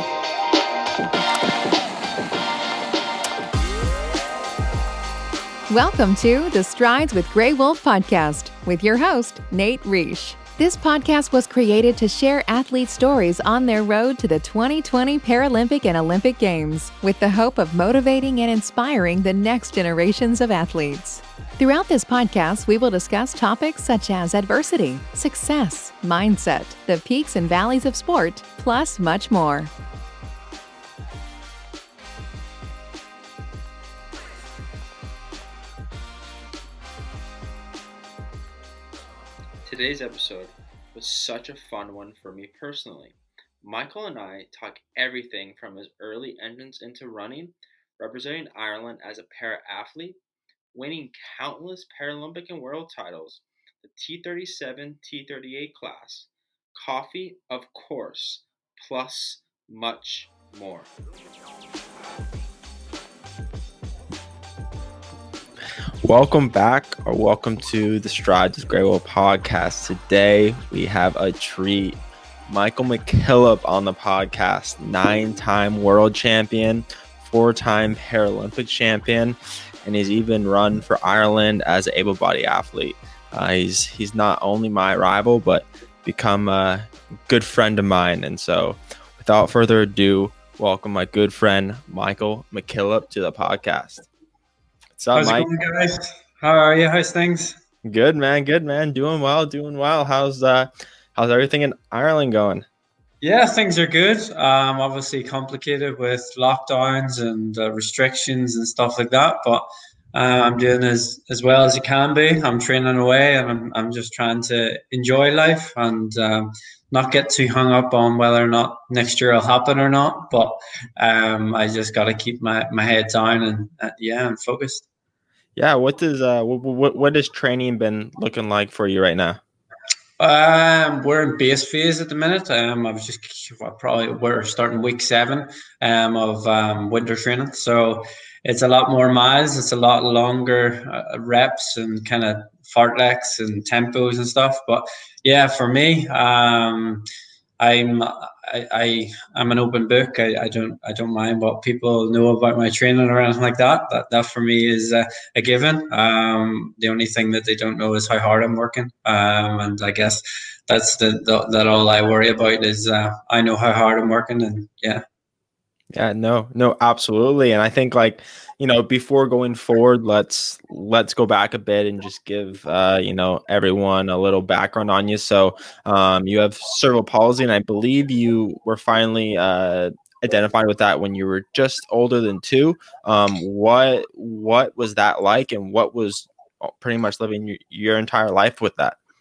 Welcome to the Strides with Grey Wolf podcast with your host, Nate Riech. This podcast was created to share athlete stories on their road to the 2020 Paralympic and Olympic Games with the hope of motivating and inspiring the next generations of athletes. Throughout this podcast, we will discuss topics such as adversity, success, mindset, the peaks and valleys of sport, plus much more. Today's episode was such a fun one for me personally. Michael and I talk everything from his early entrance into running, representing Ireland as a para athlete, winning countless Paralympic and world titles, the T37, T38 class, coffee, of course, plus much more. Welcome back, or welcome to the Strides with Grey Wolf podcast. Today we have a treat. Michael McKillop on the podcast, nine time world champion, four time Paralympic champion, and he's even run for Ireland as an able bodied athlete. Uh, he's, he's not only my rival, but become a good friend of mine. And so, without further ado, welcome my good friend Michael McKillop to the podcast. What's up, How's Mike? Going, guys? How are you? How's things? Good, man. Good, man. Doing well. Doing well. How's uh, how's everything in Ireland going? Yeah, things are good. Um, obviously complicated with lockdowns and uh, restrictions and stuff like that, but uh, I'm doing as as well as you can be. I'm training away, and I'm I'm just trying to enjoy life and. Um, not get too hung up on whether or not next year will happen or not. But um, I just got to keep my, my head down and uh, yeah, I'm focused. Yeah, what does uh what what training been looking like for you right now? Um, we're in base phase at the minute. Um, I was just probably we're starting week seven um of um winter training, so it's a lot more miles. It's a lot longer uh, reps and kind of fartleks and tempos and stuff. But yeah, for me, um, I'm I, I am an open book. I, I don't I don't mind what people know about my training or anything like that. That that for me is a, a given. Um, the only thing that they don't know is how hard I'm working. Um, and I guess that's the, the that all I worry about is uh, I know how hard I'm working, and yeah. Yeah, no, no, absolutely. And I think like, you know, before going forward, let's let's go back a bit and just give uh, you know, everyone a little background on you. So um you have cerebral palsy and I believe you were finally uh identified with that when you were just older than two. Um what what was that like and what was uh, pretty much living your, your entire life with that?